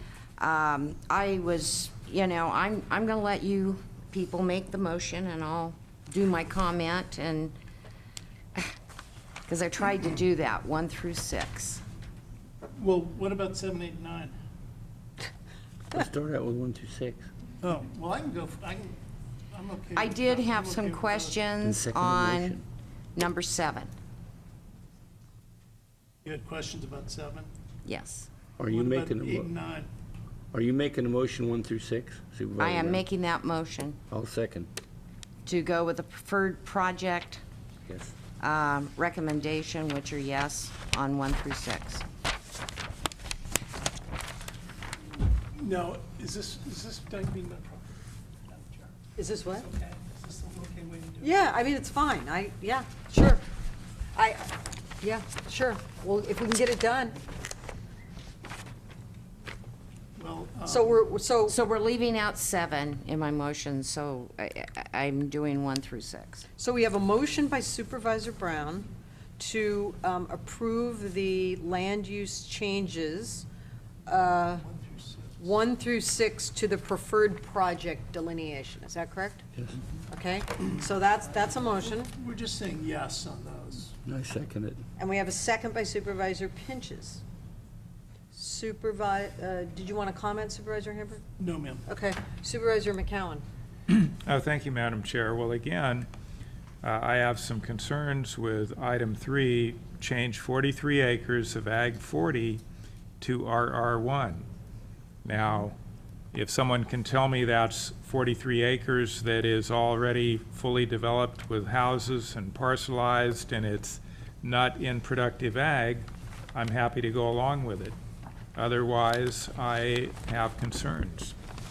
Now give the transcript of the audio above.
Um, I was, you know, I'm, I'm going to let you people make the motion and I'll do my comment and, because I tried to do that, one through six. Well, what about seven, eight, and nine? Let's start out with one through six. Oh, well, I can go, f- I can, I'm okay. I with did that. have I'm some okay with that. questions second the on motion. number seven. You had questions about seven? Yes. Are you What about making, Eight a and mo- nine. are you making a motion one through six, I Supervisor? am Brown? making that motion I'll second, to go with the preferred project yes. um, recommendation, which are yes on one through six. No, is this, is this Doug being my problem? Madam Chair? Is this what? Okay, is this an okay way to do it? Yeah, I mean, it's fine. I, yeah, sure. I, yeah, sure. Well, if we can get it done. Well, um, So we're, so, So we're leaving out seven in my motion, so I- I- I'm doing one through six. so we have a motion by Supervisor Brown to um, approve the land use changes one uh, through six. one through six to the preferred project delineation, is that correct? Yes. Okay, so that's, that's a motion, We're just saying yes on those. I second it. and we have a second by Supervisor Pinches. Supervi, uh, did you want to comment Supervisor Hamburg? No, ma'am. Okay, Supervisor McCowan, oh, thank you, Madam Chair. Well, again, uh, I have some concerns with item three, change 43 acres of Ag 40 to RR1. Now, if someone can tell me that's 43 acres that is already fully developed with houses and parcelized and it's not in productive ag, I'm happy to go along with it. Otherwise, I have concerns.